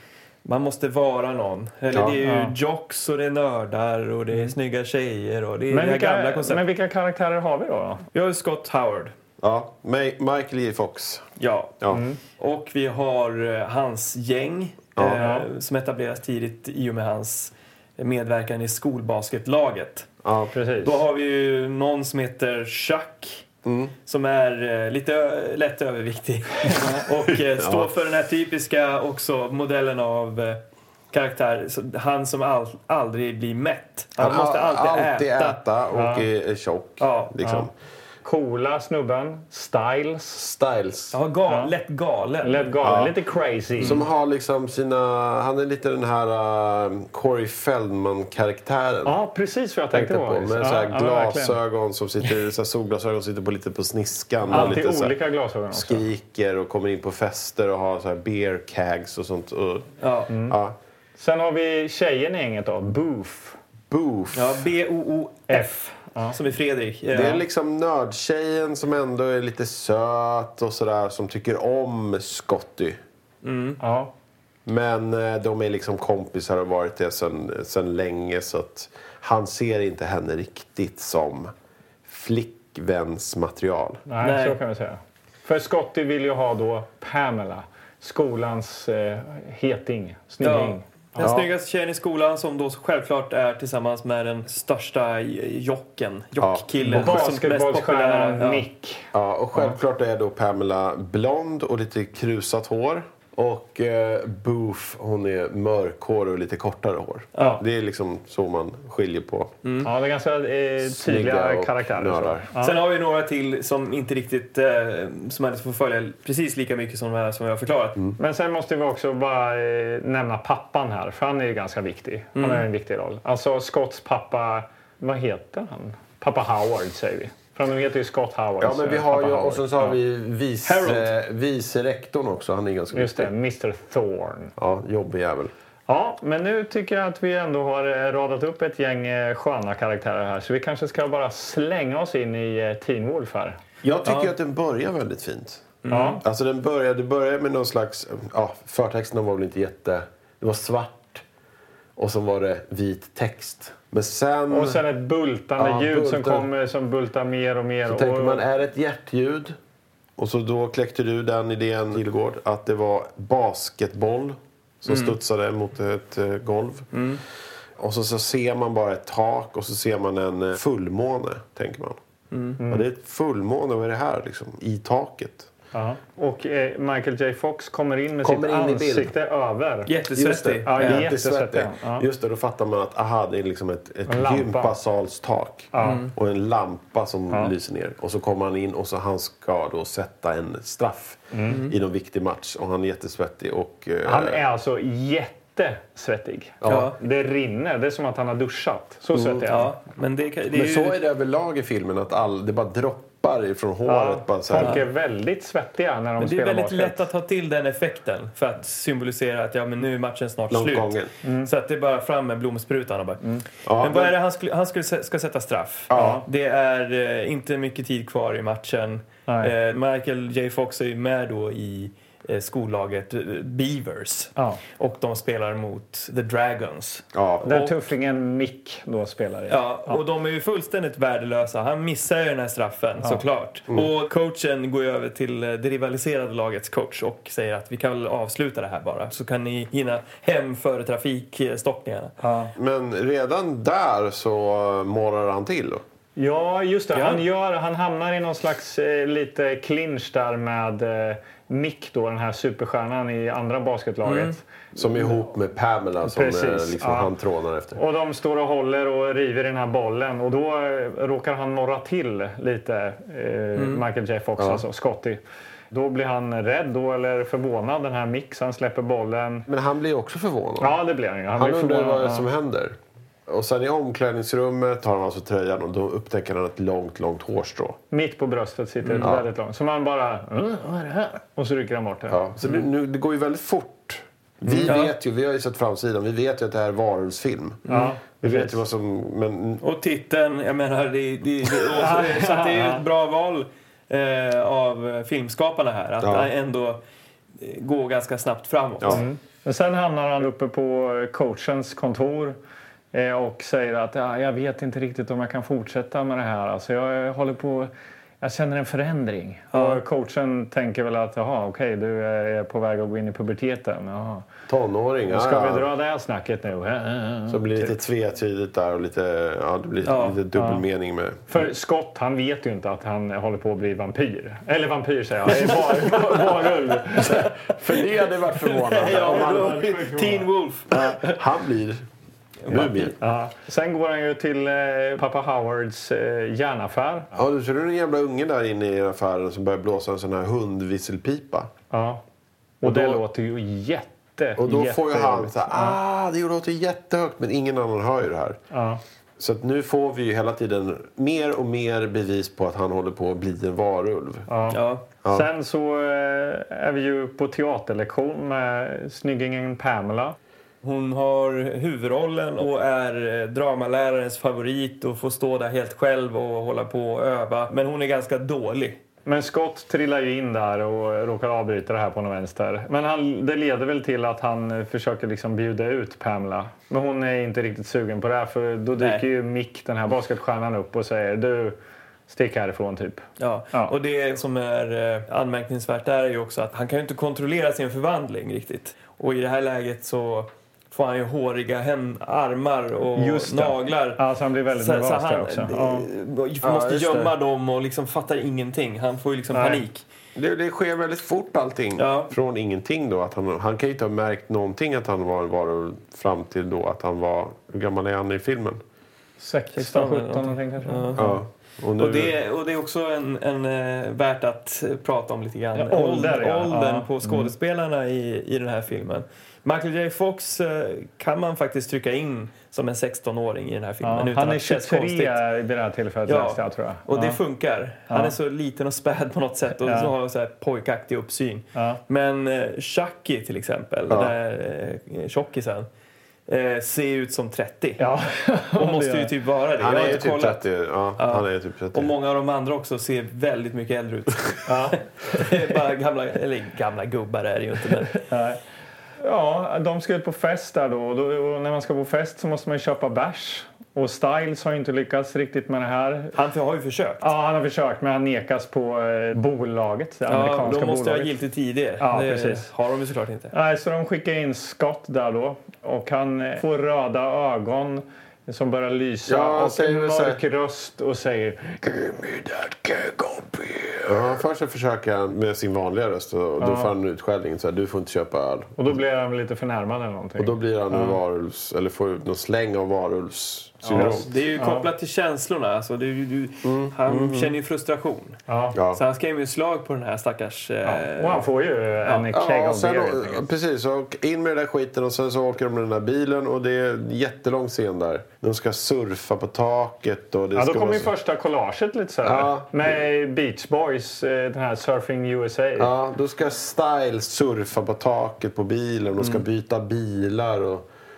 man måste vara någon. Eller Ja. det är ju Ja. jocks och det är nördar och det är snygga tjejer och det är Men det här gamla vilka, konceptet. men vilka karaktärer har vi då? då? Vi har ju Scott Howard. Ja, Michael J Fox. Ja. Ja. Och vi har eh, hans gäng Ja. eh, som etableras tidigt i och med hans medverkan i skolbasketlaget. Ja. Precis. Då har vi ju någon som heter Chuck. Som är eh, lite lätt överviktig. och eh, står för den här typiska också modellen av eh, karaktär. Han som all, aldrig blir mätt. Han, måste alltid, äta. och Ja. är, tjock. Ja. Liksom. Coola snubben. Styles. Styles. Ja, gal, Ja. Lätt galen. Lätt galen. Ja. Lite crazy. Som har liksom sina... Han är lite den här uh, Corey Feldman-karaktären. Ja, precis vad jag tänkte tänkte på. på. Med så här ja, ja, verkligen. glasögon som sitter, så här solglasögon som sitter på lite på sniskan. Alltid lite så här olika glasögon också. skriker och kommer in på fester och har så här beer cags och sånt. Och, Ja. ja. Sen har vi tjejen i gänget då. Booth. Boof. Ja, B-O-O-F. Som i Fredrik. Ja. Det är liksom nördtjejen som ändå är lite söt och sådär som tycker om Scotty. Ja. Men eh, de är liksom kompisar och har varit det sen, sen länge så att han ser inte henne riktigt som flickvänsmaterial. Nej, Nej. så kan vi säga. För Scotty vill ju ha då Pamela. Skolans eh, heting. Ja. Den Ja. snyggaste tjejen i skolan som då självklart är tillsammans med den största jocken. Jockkillen. Mest basketbollstjärnan. Ja. Ja, och självklart är då Pamela blond och lite krusat hår. Och eh, Booth, hon är mörkhårig och lite kortare hår. Ja. Det är liksom så man skiljer på Ja, det är ganska eh, tydliga karaktärer. Ja. Sen har vi några till som inte riktigt, eh, som man får följa precis lika mycket som de här som jag har förklarat. Men sen måste vi också bara eh, nämna pappan här, för han är ju ganska viktig. Han har en viktig roll. Alltså Scotts pappa, vad heter han? Pappa Howard säger vi. För de heter ju Scott Howard. Ja, men vi har ju, och sen så har Ja. vi vice, Harold. vice rektorn också. Han är ganska Just det. Mr Thorne. Ja, jobbig jävel. Ja, men nu tycker jag att vi ändå har eh, radat upp ett gäng eh, sköna karaktärer här. Så vi kanske ska bara slänga oss in i eh, Teen Wolf här. Jag tycker att den börjar väldigt fint. Ja. Alltså den började, det med någon slags... Ja, förtexterna var väl inte jätte... Det var svart och så var det vit text. Men sen... Och sen ett bultande Ja, ljud som bultar. kommer som bultar mer och mer. så och, tänker man, är det ett hjärtljud? Och så då kläckte du den idén, Kilgård, att det var basketboll som studsade mot ett eh, golv. Och så, så ser man bara ett tak och så ser man en eh, fullmåne, tänker man. Ja, det är ett fullmåne, vad är det här liksom? I taket. Ja. och eh, Michael J Fox kommer in med Kommer sitt in ansikte över. Jättesvettig. Ja, Jättesvettig. jättesvettig. Ja. Just det, då fattar man att aha, det är liksom ett, ett gympasalstak. Och en lampa som Ja. lyser ner. Och så kommer han in och så han ska då sätta en straff i någon viktig match. Och han är jättesvettig och... eh, Han är alltså jättesvettig. Ja. Det rinner. Det är som att han har duschat. Så svettig är han. Ja, men det, det är Men ju... så är det överlag i filmen, att all, det bara droppar ifrån håret. Ja, Bara så här. folk är väldigt svettiga när de Men det är spelar väldigt basket. lätt att ta till den effekten för att symbolisera att ja, men nu är matchen snart Långt slut. Mm. Så att det är bara fram med blomsprutan och bara... Ja, men vad är det han, skulle, han skulle, ska sätta straff? Ja. Det är eh, inte mycket tid kvar i matchen. Eh, Michael J Fox är ju med då i skollaget eh, Beavers. Ja. Och de spelar mot The Dragons. Ja. Där Och- tuffingen Mick då spelar i. Ja, och de är ju fullständigt värdelösa. Han missar ju den här straffen såklart. Och coachen går ju över till eh, det rivaliserade lagets coach och säger att vi kan väl avsluta det här bara. Så kan ni hinna hem före trafikstockningarna. Ja. Men redan där så målar han till. Då. Ja, just det. Ja. Han, gör, han hamnar i någon slags eh, lite clinch där med eh, Mick, då, den här superstjärnan i andra basketlaget. Som är ihop med Pamela som Precis, eh, liksom ja. han trånar efter. Och de står och håller och river i den här bollen. Och då eh, råkar han norra till lite, eh, Michael J Fox, alltså Scotty. Då blir han rädd då, eller förvånad, den här Mick, så han släpper bollen. Men han blir också förvånad. Ja, det blir han ju. Han, Han undrar vad ja. som händer. Och sen i omklädningsrummet tar han alltså tröjan och då upptäcker han ett långt, långt hårstrå. Mitt på bröstet sitter ett Ja. väldigt långt. Så man bara... "Mm, vad är det här? Och så rycker han bort det. Ja, så det, nu, det går ju väldigt fort. Vi Ja. vet ju, vi har ju sett framsidan, vi vet ju att det här är varulvsfilm. Ja, Vi vet precis. ju vad som... Men Och titeln, jag menar, det, det, det, så att det är ju ett bra val eh, av filmskaparna här. Att Ja. ändå eh, gå ganska snabbt framåt. Ja. Men sen hamnar han uppe på coachens kontor eh, och säger att ja, jag vet inte riktigt om jag kan fortsätta med det här. Alltså, jag håller på... Jag känner en förändring. Ja. Och coachen tänker väl att jaha, okej, du är på väg att gå in i puberteten. Jaha. tonåring, ja, Ska vi dra det här snacket nu? Så det blir lite tvetydigt där och lite, ja, det blir Ja. lite dubbelmening med... För Scott, han vet ju inte att han håller på att bli vampyr. Eller vampyr säger jag, var, var, varulv. För det hade varit förvånande. Ja, Teen Wolf. han blir mumie. Ja. Sen går han ju till eh, pappa Howards eh, järnaffär. Ja, du ser du en jävla unge där inne i affären som börjar blåsa en sån här hundvisselpipa. Ja. Och, Och det då- låter ju jätte, Och då får ju han så här, ah, det låter jättehögt men ingen annan hör ju det här. Ja. Så att nu får vi ju hela tiden mer och mer bevis på att han håller på att bli en varulv. Ja. Ja. Sen så eh, är vi ju på teaterlektion med snyggingen Pamela. Hon har huvudrollen och är eh, dramalärarens favorit och får stå där helt själv och hålla på och öva. Men hon är ganska dålig. Men Scott trillar ju in där och råkar avbryta det här på någon vänster. Men han, det leder väl till att han eh, försöker liksom bjuda ut Pamela. Men hon är inte riktigt sugen på det här för då dyker Nej. ju Mick, den här basketstjärnan, upp och säger du, stick härifrån typ. Ja. Ja. Och det som är eh, anmärkningsvärt där är ju också att han kan ju inte kontrollera sin förvandling riktigt. Och i det här läget så får han ju håriga hän- armar och Just det. naglar. Alltså han blir väldigt Så, nervös så där han också. eh, Ja. måste Ja, gömma det. dem och liksom fattar ingenting. Han får ju liksom Nej. panik. Det, det sker väldigt fort allting. Ja. Från ingenting då. Att han, han kan ju inte ha märkt någonting att han var en varulv fram till då att han var... Hur gammal är han i filmen? 16, 17 någonting kanske. Ja. Och, nu, Och det, och det är också en, en, eh, värt att prata om lite grann. Ja, ålder, ja. Åldern Ja. Mm. på skådespelarna i, i den här filmen. Michael J Fox eh, kan man faktiskt trycka in som en 16-åring i den här filmen. Ja, utan han är att det känns 23 konstigt. vid det här tillfället Ja, läste jag tror jag. och det ja. funkar. Han Ja. är så liten och späd på något sätt och Ja. så har så här pojkaktig uppsyn. Ja. Men eh, Chucky till exempel, Ja. den där eh, tjockisen, eh, ser ut som 30. Ja. Och måste ju han. typ vara det. han är ju typ kollat. 30. Ja, Han är ju typ 30. Och många av de andra också ser väldigt mycket äldre ut. Ja. Det är bara gamla, eller gamla gubbar är det ju inte. Men, Nej. Ja, de ska ut på fest där då. Och, när man ska på fest så måste man köpa bärs. Och Styles har ju inte lyckats riktigt med det här. han har ju försökt. Ja, han har försökt men han nekas på eh, bolaget, det Ja, amerikanska de måste ha bolaget. giltigt ID. Ja, det precis. har de ju såklart inte. Nej, så de skickar in Scott där då. Och han eh, får röda ögon som börjar lysa Ja, och säger en mörk röst och säger Give me that of beer. Ja, först försöker han med sin vanliga röst och då får han utskällning. Så här, du får inte köpa öl. Och då blir han lite förnärmad eller någonting. Och då blir han en varulvs, eller får ut någon släng av varulvssyndrom. Det är ju kopplat till känslorna. Alltså, det är ju, du, han känner ju frustration. Ja. Ja. Så han skrämmer ju slag på den här stackars... Eh, Och han får ju en keg Ja, sen, beer helt enkelt. precis. Och in med den där skiten och sen så åker de med den där bilen och det är en jättelång scen där. De ska surfa på taket och det Ja, då ska kommer ju så- första collaget lite så här. Ja. Med Beach Boys, eh, den här Surfing USA. Ja, då ska Style surfa på taket på bilen och ska Mm. byta bilar och...